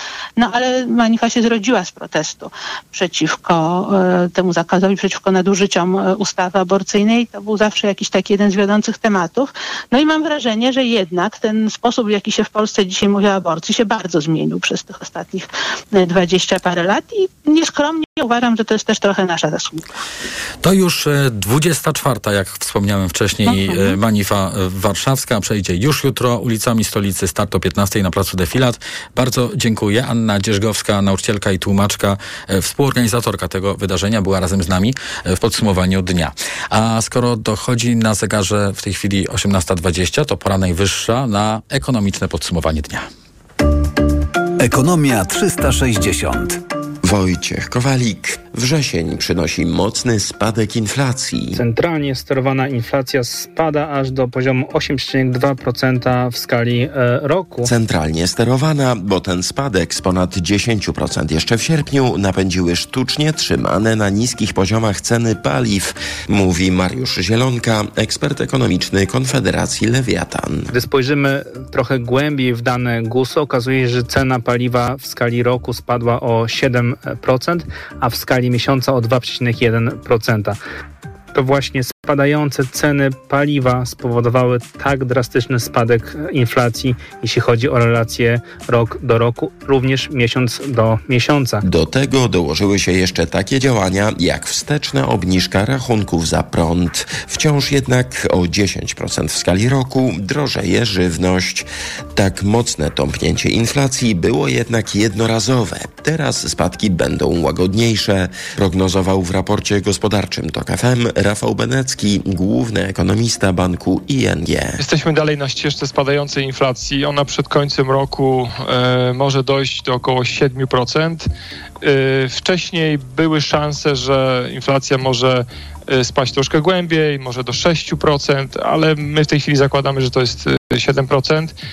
no ale manifa się zrodziła z protestu przeciwko temu zakazowi, przeciwko nadużyciom ustawy aborcyjnej. To był był zawsze jakiś taki jeden z wiodących tematów. No i mam wrażenie, że jednak ten sposób, w jaki się w Polsce dzisiaj mówi o aborcji, się bardzo zmienił przez tych ostatnich e, dwadzieścia parę lat i nieskromnie uważam, że to jest też trochę nasza zasługa. To już 24, e, jak wspomniałem wcześniej, mhm. Manifa Warszawska przejdzie już jutro ulicami stolicy, start o 15 na placu Defilat. Bardzo dziękuję. Anna Dzierżgowska, nauczycielka i tłumaczka, współorganizatorka tego wydarzenia, była razem z nami w podsumowaniu dnia. A skoro dochodzi na zegarze w tej chwili 18.20, to pora najwyższa na ekonomiczne podsumowanie dnia. Ekonomia 360. Wojciech Kowalik. Wrzesień przynosi mocny spadek inflacji. Centralnie sterowana inflacja spada aż do poziomu 8,2% w skali e, roku. Centralnie sterowana, bo ten spadek z ponad 10% jeszcze w sierpniu napędziły sztucznie trzymane na niskich poziomach ceny paliw, mówi Mariusz Zielonka, ekspert ekonomiczny Konfederacji Lewiatan. Gdy spojrzymy trochę głębiej w dane GUS, okazuje się, że cena paliwa w skali roku spadła o 7%, a w skali skali miesiąca o 2,1% to właśnie spadające ceny paliwa spowodowały tak drastyczny spadek inflacji, jeśli chodzi o relacje rok do roku, również miesiąc do miesiąca. Do tego dołożyły się jeszcze takie działania jak wsteczna obniżka rachunków za prąd. Wciąż jednak o 10% w skali roku drożeje żywność. Tak mocne tąpnięcie inflacji było jednak jednorazowe. Teraz spadki będą łagodniejsze, prognozował w raporcie gospodarczym TOK FM Rafał Benecki, główny ekonomista banku ING. Jesteśmy dalej na ścieżce spadającej inflacji. Ona przed końcem roku e, może dojść do około 7%. E, wcześniej były szanse, że inflacja może e, spaść troszkę głębiej, może do 6%, ale my w tej chwili zakładamy, że to jest 7%,